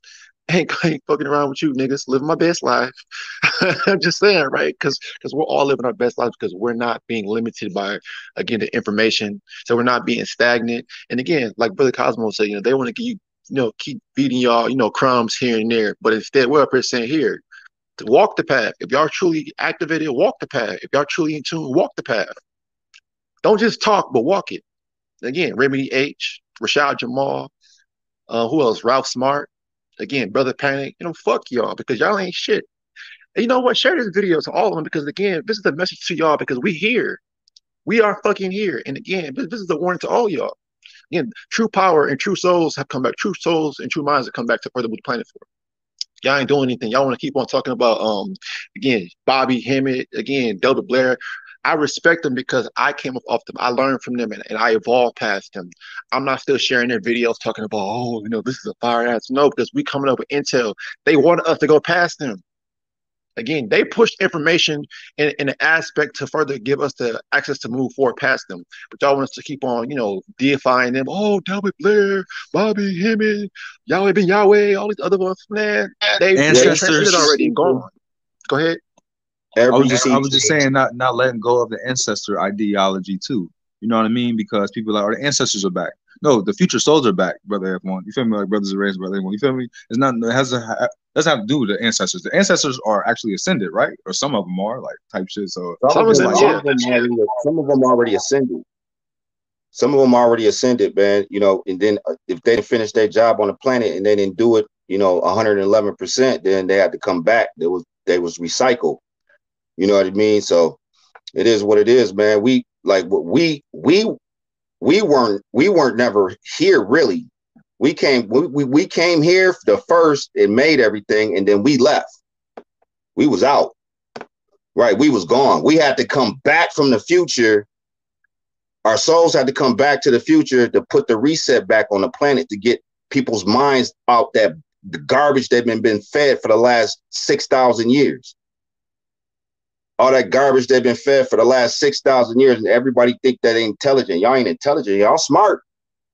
ain't, ain't fucking around with you niggas, living my best life. I'm just saying, right? Because because we're all living our best lives because we're not being limited by again the information. So we're not being stagnant. And again, like Brother Cosmo said, you know, they want to give you, you know, keep feeding y'all, you know, crumbs here and there. But instead, we're up here saying here, walk the path. If y'all truly activated, walk the path. If y'all truly in tune, walk the path. Don't just talk, but walk it. Again, Remedy H, Rashad Jamal, uh, who else? Ralph Smart, Again, brother panic, you know, fuck y'all because y'all ain't shit. And you know what? Share this video to all of them because again, this is a message to y'all because we here. We are fucking here. And again, this, this is the warning to all y'all. Again, true power and true souls have come back. True souls and true minds have come back to further the planet for. Y'all ain't doing anything. Y'all want to keep on talking about um again Bobby Hemmitt, again Delbert Blair. I respect them because I came up off them. I learned from them and, and I evolved past them. I'm not still sharing their videos talking about, oh, you know, this is a fire ass. No, because we coming up with intel. They wanted us to go past them. Again, they pushed information in, in an aspect to further give us the access to move forward past them. But y'all want us to keep on, you know, deifying them. Oh, Delbert Blair, Bobby Hemmitt, Yahweh Ben Yahweh, all these other ones, man. They, Ancestors. they already gone. Go ahead. I was just I was just saying not not letting go of the ancestor ideology too. You know what I mean? Because people are like, oh, the ancestors are back. No, the future souls are back, brother F1. You feel me? Like brothers are raised, brother F1. You feel me? It's not it has a doesn't have to do with the ancestors. The ancestors are actually ascended, right? Or some of them are like type shit. So some, of them, like, some, of them already, some of them already ascended. Some of them already ascended, man. You know, and then uh, if they didn't finish their job on the planet and they didn't do it, you know, 111 percent, then they had to come back. They was they was recycled. You know what I mean? So it is what it is, man. We like what we we we weren't we weren't never here really. We came we, we, we came here the first and made everything and then we left. We was out. Right, we was gone. We had to come back from the future. Our souls had to come back to the future to put the reset back on the planet to get people's minds out that the garbage they've been been fed for the last six thousand years. All that garbage they've been fed for the last six thousand years, and everybody think that intelligent. Y'all ain't intelligent. Y'all smart.